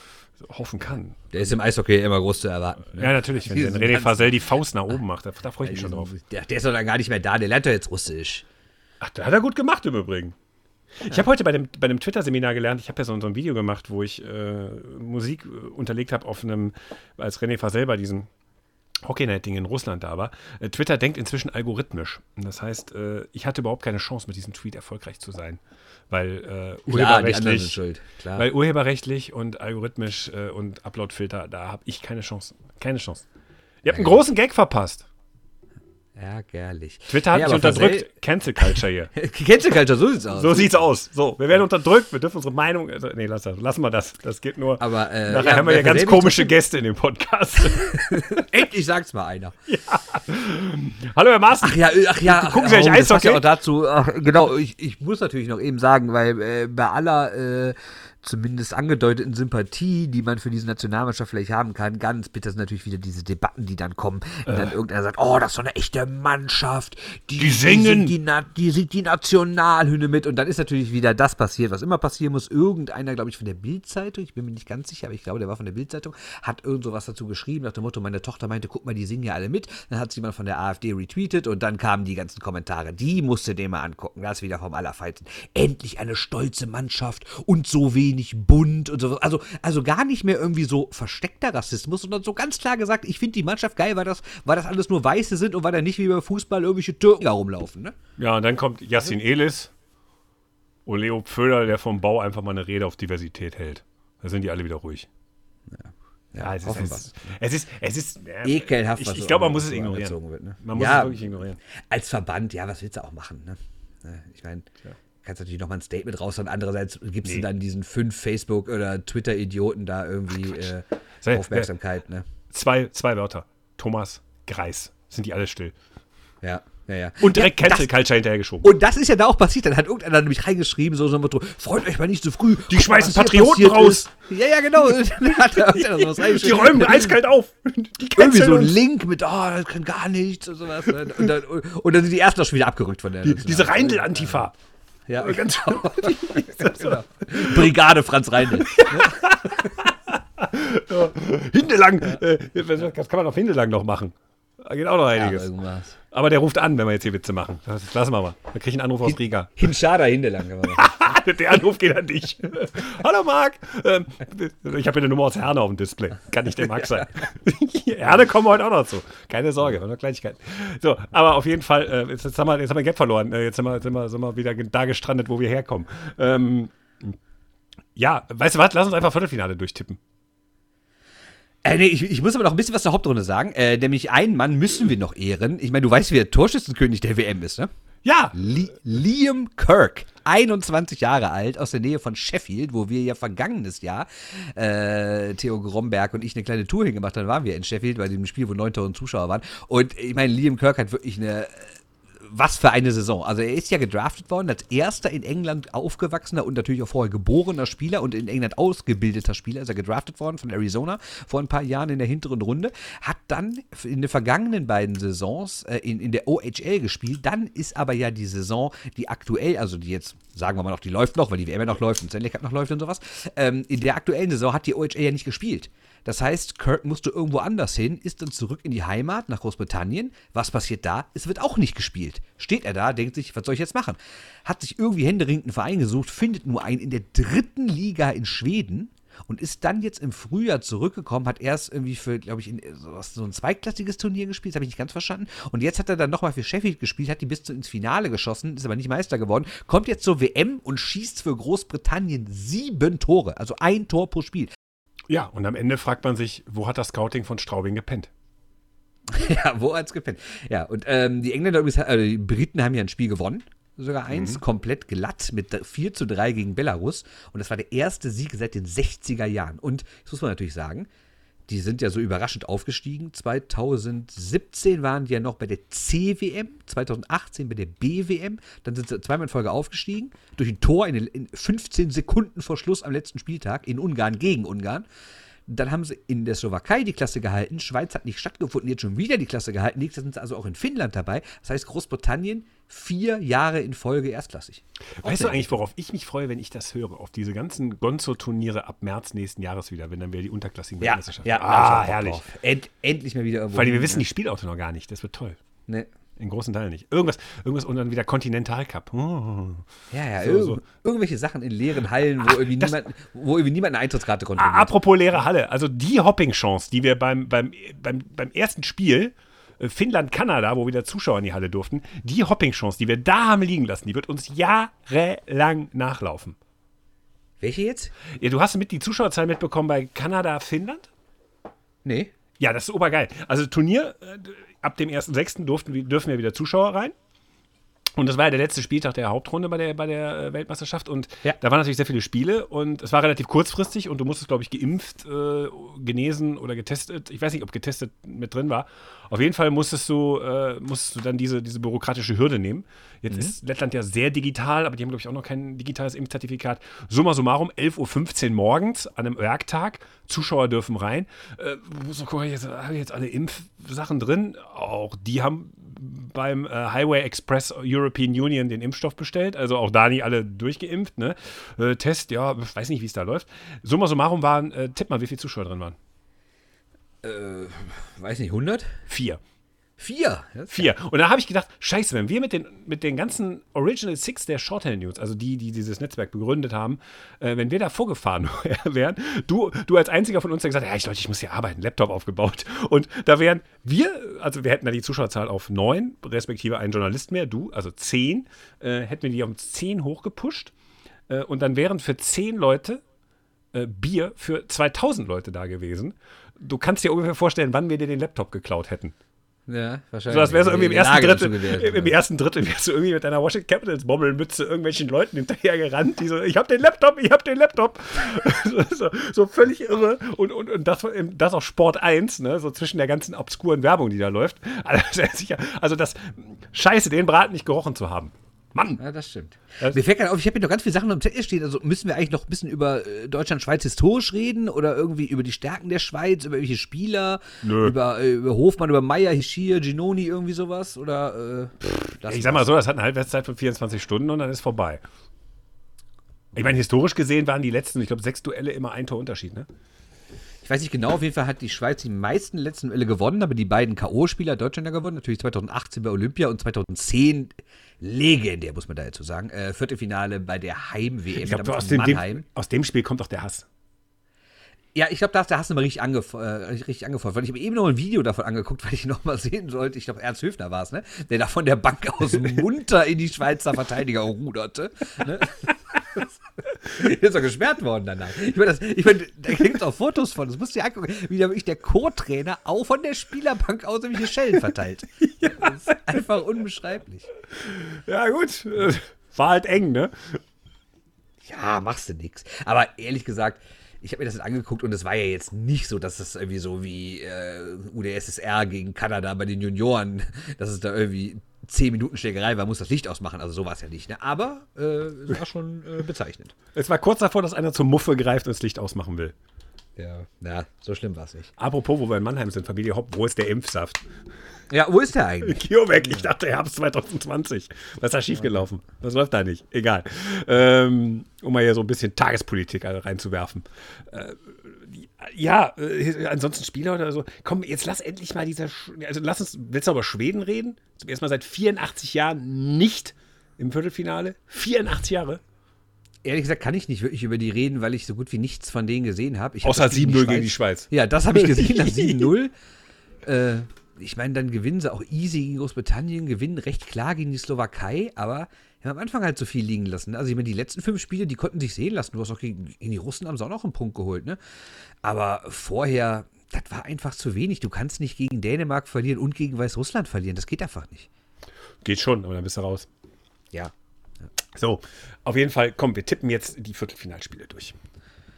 hoffen kann. Der ist im Eishockey immer groß zu erwarten. Ne? Ja, natürlich. Wenn, René Fasel die Faust nach oben macht, da, da freue ich mich schon drauf. Der, der, ist doch dann gar nicht mehr da, der lernt doch jetzt Russisch. Ach, der hat er gut gemacht im Übrigen. Ich habe heute bei dem, bei dem Twitter-Seminar gelernt, ich habe ja so, so ein Video gemacht, wo ich äh, Musik unterlegt habe auf einem, als René Fasel bei diesem Hockeynight-Ding in Russland da war. Äh, Twitter denkt inzwischen algorithmisch. Das heißt, äh, ich hatte überhaupt keine Chance, mit diesem Tweet erfolgreich zu sein. Weil äh, Klar, urheberrechtlich, schuld. Klar. weil urheberrechtlich und algorithmisch äh, und Uploadfilter, da habe ich keine Chance. Keine Chance. Ihr habt einen großen Gag verpasst. Ärgerlich. Twitter hat Ja, mich aber unterdrückt. Cancel Culture hier. Cancel Culture, so sieht's aus. So sieht's aus. So, wir werden unterdrückt, wir dürfen unsere Meinung. Also, nee, lass das. Lassen wir das. Das geht nur. Aber, äh, nachher ja, haben wir ja ganz komische Gäste in dem Podcast. Endlich sagt's mal einer. Hallo, Herr Maaßen. Ach ja, äh, ach ja. Gucken Sie eigentlich das passt Eishockey? ja auch dazu. Ach, genau, ich, ich muss natürlich noch eben sagen, weil äh, bei aller äh, zumindest angedeuteten Sympathie, die man für diese Nationalmannschaft vielleicht haben kann, ganz bitter sind natürlich wieder diese Debatten, die dann kommen, wenn dann irgendeiner sagt, oh, das ist so eine echte Mannschaft, die, Die singen. die, Na die singt die Nationalhymne mit und dann ist natürlich wieder das passiert, was immer passieren muss. Irgendeiner, glaube ich, von der Bildzeitung, ich bin mir nicht ganz sicher, aber ich glaube, der war von der Bildzeitung, hat irgend sowas dazu geschrieben, nach dem Motto, meine Tochter meinte, guck mal, die singen ja alle mit. Dann hat es jemand von der AfD retweetet und dann kamen die ganzen Kommentare. Die musste dir mal angucken. Das ist wieder vom Allerfeinsten. Endlich eine stolze Mannschaft und so wenig bunt und so. Also, also gar nicht mehr irgendwie so versteckter Rassismus, sondern so ganz klar gesagt, ich finde die Mannschaft geil, weil das, weil das alles nur Weiße sind und weil da nicht wie beim Fußball irgendwelche Türken da rumlaufen. Ne? Ja, und dann kommt Yassin Elis und Leo Pföder, der vom Bau einfach mal eine Rede auf Diversität hält. Da sind die alle wieder ruhig. Ja, es, ist, hoffen es, ist, es ist, es ist, ja, Ekelhaft, Ich, ich glaube, man an- muss es ignorieren. wird, ne? Man muss Ja. es wirklich ignorieren. Als Verband, ja, was willst du auch machen, ne? Ich meine, kannst natürlich nochmal ein Statement raus und andererseits gibst Nee. du dann diesen fünf Facebook- oder Twitter-Idioten da irgendwie äh, Sei- Aufmerksamkeit, ne? Zwei, zwei Wörter. Thomas Greis. Sind die alle still. Ja, ja, ja. Und direkt ja, Cancel Culture hinterhergeschoben. Und das ist ja da auch passiert. Dann hat irgendeiner nämlich reingeschrieben, so so ein Motto, freut euch mal nicht zu früh. Die schmeißen Patrioten raus. Ist. Ja, ja, genau. Die räumen eiskalt auf. Die Irgendwie so ein. Link mit, oh, das kann gar nichts und sowas. Und dann, und dann sind die ersten auch schon wieder abgerückt von der. Diese Reindl-Antifa. Ja, Ganz genau. Brigade Franz Reindl. Hindelang. Äh, das kann man auf Hindelang noch machen. Da geht auch noch Ja, einiges. irgendwas. Aber der ruft an, wenn wir jetzt hier Witze machen. Das lassen wir mal. Da kriege ich einen Anruf aus Riga. Hinschada Hindelang. Der Anruf geht an dich. Hallo Marc. Ähm, ich habe hier eine Nummer aus Herne auf dem Display. Kann nicht der Marc sein. Herne kommen wir heute auch noch zu. Keine Sorge, nur Kleinigkeit. So, aber auf jeden Fall, äh, jetzt, jetzt, haben wir, jetzt haben wir Gap verloren. Äh, jetzt sind wir, sind, wir, sind wir wieder da gestrandet, wo wir herkommen. Ähm, ja, weißt du was? Lass uns einfach Viertelfinale durchtippen. Äh, nee, ich, ich muss aber noch ein bisschen was zur Hauptrunde sagen. Äh, nämlich einen Mann müssen wir noch ehren. Ich meine, du weißt, wie der Torschützenkönig der WM ist, ne? Ja, Li Liam Kirk, 21 Jahre alt, aus der Nähe von Sheffield, wo wir ja vergangenes Jahr, äh, Theo Gromberg und ich eine kleine Tour hingemacht haben, waren wir in Sheffield bei dem Spiel, wo 9000 Zuschauer waren. Und ich meine, Liam Kirk hat wirklich eine was für eine Saison. Also er ist ja gedraftet worden als erster in England aufgewachsener und natürlich auch vorher geborener Spieler und in England ausgebildeter Spieler. Ist er gedraftet worden von Arizona vor ein paar Jahren in der hinteren Runde. Hat dann in den vergangenen beiden Saisons äh, in, in der OHL gespielt. Dann ist aber ja die Saison, die aktuell, also die jetzt, sagen wir mal noch, die läuft noch, weil die WM noch läuft und Stanley Cup noch läuft und sowas. Ähm, in der aktuellen Saison hat die OHL ja nicht gespielt. Das heißt, Kirk musste irgendwo anders hin, ist dann zurück in die Heimat nach Großbritannien. Was passiert da? Es wird auch nicht gespielt. Steht er da, denkt sich, was soll ich jetzt machen? Hat sich irgendwie händeringend einen Verein gesucht, findet nur einen in der dritten Liga in Schweden und ist dann jetzt im Frühjahr zurückgekommen, hat erst irgendwie für, glaube ich, in sowas, so ein zweiklassiges Turnier gespielt, das habe ich nicht ganz verstanden. Und jetzt hat er dann nochmal für Sheffield gespielt, hat die bis ins Finale geschossen, ist aber nicht Meister geworden, kommt jetzt zur WM und schießt für Großbritannien sieben Tore, also ein Tor pro Spiel. Ja, und am Ende fragt man sich, wo hat das Scouting von Straubing gepennt? Ja, wo hat's gepennt? Ja, und ähm, die Engländer, übrigens, äh, die Briten haben ja ein Spiel gewonnen. Sogar eins, komplett glatt mit 4 zu 3 gegen Belarus. Und das war der erste Sieg seit den 60er Jahren. Und, das muss man natürlich sagen, die sind ja so überraschend aufgestiegen. 2017 waren die ja noch bei der C-WM, 2018 bei der B-WM. Dann sind sie zweimal in Folge aufgestiegen. Durch ein Tor in, den, in 15 Sekunden vor Schluss am letzten Spieltag in Ungarn gegen Ungarn. Dann haben sie in der Slowakei die Klasse gehalten. Schweiz hat nicht stattgefunden, jetzt schon wieder die Klasse gehalten. Nächstes sind sie also auch in Finnland dabei. Das heißt, Großbritannien vier Jahre in Folge erstklassig. Weißt du eigentlich, worauf ich mich freue, wenn ich das höre? Auf diese ganzen Gonzo-Turniere ab März nächsten Jahres wieder, wenn dann wieder die unterklassigen Ja, Weltmeisterschaften. ja, ah, herrlich. End, endlich mal wieder irgendwo. Vor allem, wir wissen ne? die Spielorte noch gar nicht. Das wird toll. Nee. In großen Teilen nicht. Irgendwas, irgendwas und dann wieder Continental Cup. Oh. Ja, ja, So, irg so. irgendwelche Sachen in leeren Hallen, wo, irgendwie, das- niemand, wo irgendwie niemand eine Eintrittskarte Ah, kontrolliert. Apropos leere Halle, also die Hopping-Chance, die wir beim, beim, beim, beim ersten Spiel äh, Finnland-Kanada, wo wieder Zuschauer in die Halle durften, die Hopping-Chance, die wir da haben liegen lassen, die wird uns jahrelang nachlaufen. Welche jetzt? Ja, du hast mit die Zuschauerzahl mitbekommen bei Kanada-Finnland? Nee. Ja, das ist obergeil. Also Turnier, äh, ab dem 1.6. durften wir- dürfen wir wieder Zuschauer rein. Und das war ja der letzte Spieltag der Hauptrunde bei der, bei der äh, Weltmeisterschaft. Und Ja. da waren natürlich sehr viele Spiele und es war relativ kurzfristig und du musstest, glaube ich, geimpft, äh, genesen oder getestet. Ich weiß nicht, ob getestet mit drin war. Auf jeden Fall musstest du, äh, musstest du dann diese, diese bürokratische Hürde nehmen. Jetzt ist Lettland ja sehr digital, aber die haben, glaube ich, auch noch kein digitales Impfzertifikat. Summa summarum, 11.15 Uhr morgens an einem Werktag. Zuschauer dürfen rein. Äh, muss noch gucken, jetzt, habe ich jetzt alle Impfsachen drin. Auch die haben beim äh, Highway Express European Union den Impfstoff bestellt. Also auch da nicht alle durchgeimpft. Ne? Äh, Test, ja, ich weiß nicht, wie es da läuft. Summa summarum waren, äh, tipp mal, wie viele Zuschauer drin waren. Weiß nicht, 100? Vier. Vier. Vier. Und da habe ich gedacht, scheiße, wenn wir mit den, mit den ganzen Original Six der Shorthand News, also die, die dieses Netzwerk begründet haben, äh, wenn wir da vorgefahren wären, du, du als einziger von uns, der gesagt hat, ja, ich, Leute, ich muss hier arbeiten, Laptop aufgebaut. Und da wären wir, also wir hätten da die Zuschauerzahl auf neun, respektive einen Journalist mehr, du, also zehn, äh, hätten wir die um zehn hochgepusht. Äh, und dann wären für zehn Leute äh, Bier für 2000 Leute da gewesen. Du kannst dir ungefähr vorstellen, wann wir dir den Laptop geklaut hätten. Ja, wahrscheinlich. So, das wäre so irgendwie im ersten Drittel. gewählt, Im oder? ersten Drittel wärst du irgendwie mit deiner Washington Capitals Bommelmütze irgendwelchen Leuten hinterher gerannt, die so, ich hab den Laptop, ich hab den Laptop. so, so völlig irre. Und, und, und das, das auch Sport 1, ne? so zwischen der ganzen obskuren Werbung, die da läuft. Also, also das, scheiße, den Braten nicht gerochen zu haben. Mann! Ja, das stimmt. Das- Mir fällt gerade auf, ich habe hier noch ganz viele Sachen am Zettel stehen. Also müssen wir eigentlich noch ein bisschen über äh, Deutschland-Schweiz historisch reden oder irgendwie über die Stärken der Schweiz, über welche Spieler, Nö. über, äh, über Hofmann, über Meier, Hischir, Ginoni, irgendwie sowas? Oder äh, pff, Ich sag mal so, das hat eine Halbwertszeit von 24 Stunden und dann ist vorbei. Ich meine, historisch gesehen waren die letzten, ich glaube, sechs Duelle immer ein Torunterschied, ne? Ich weiß nicht genau, auf jeden Fall hat die Schweiz die meisten letzten Duelle gewonnen, aber die beiden K.O.-Spieler Deutschland ja gewonnen. Natürlich 2018 bei Olympia und 2010 legendär, muss man da dazu sagen. Äh, Viertelfinale bei der Heim-WM Ich glaube, aus dem, aus dem Spiel kommt doch der Hass. Ja, ich glaube, da hast, du mal richtig, angef äh, richtig angefordert. Weil ich habe eben noch ein Video davon angeguckt, weil ich noch mal sehen sollte. Ich glaube, Ernst Höfner war es, ne? Der da von der Bank aus munter in die Schweizer Verteidiger ruderte. Ne? ist doch gesperrt worden danach. Ich meine, ich mein, da gibt es auch Fotos von. Das musst du dir angucken, wie da wirklich der Co-Trainer auch von der Spielerbank aus irgendwelche Schellen verteilt. Das ist einfach unbeschreiblich. Ja, gut. War halt eng, ne? Ja, machst du nix. Aber ehrlich gesagt, ich habe mir das jetzt angeguckt und es war ja jetzt nicht so, dass es irgendwie so wie äh, UdSSR gegen Kanada bei den Junioren, dass es da irgendwie 10 Minuten Schlägerei war, muss das Licht ausmachen. Also so war es ja nicht. Ne? Aber äh, es war schon äh, bezeichnend. Es war kurz davor, dass einer zur Muffe greift und das Licht ausmachen will. Ja, ja so schlimm war es nicht. Apropos, wo wir in Mannheim sind, Familie Hopp, wo ist der Impfsaft? Ja, wo ist der eigentlich? Kiomek, ich dachte Herbst 2020. Was ist da schiefgelaufen? Was läuft da nicht? Egal. Ähm, um mal hier so ein bisschen Tagespolitik reinzuwerfen. Äh, ja, äh, ansonsten Spieler oder so. Komm, jetzt lass endlich mal dieser. Sch also lass uns. Willst du über Schweden reden? Zum ersten Mal seit 84 Jahren nicht im Viertelfinale. 84 Jahre. Ehrlich gesagt kann ich nicht wirklich über die reden, weil ich so gut wie nichts von denen gesehen habe. Außer 7-0 gegen die Schweiz. Ja, das habe ich gesehen, das 7-0. äh, ich meine, dann gewinnen sie auch easy gegen Großbritannien, gewinnen recht klar gegen die Slowakei, aber haben am Anfang halt so viel liegen lassen. Also ich meine, die letzten fünf Spiele, die konnten sich sehen lassen. Du hast auch gegen, gegen die Russen haben sie auch noch einen Punkt geholt, ne? Aber vorher, das war einfach zu wenig. Du kannst nicht gegen Dänemark verlieren und gegen Weißrussland verlieren. Das geht einfach nicht. Geht schon, aber dann bist du raus. Ja. So, auf jeden Fall, komm, wir tippen jetzt die Viertelfinalspiele durch.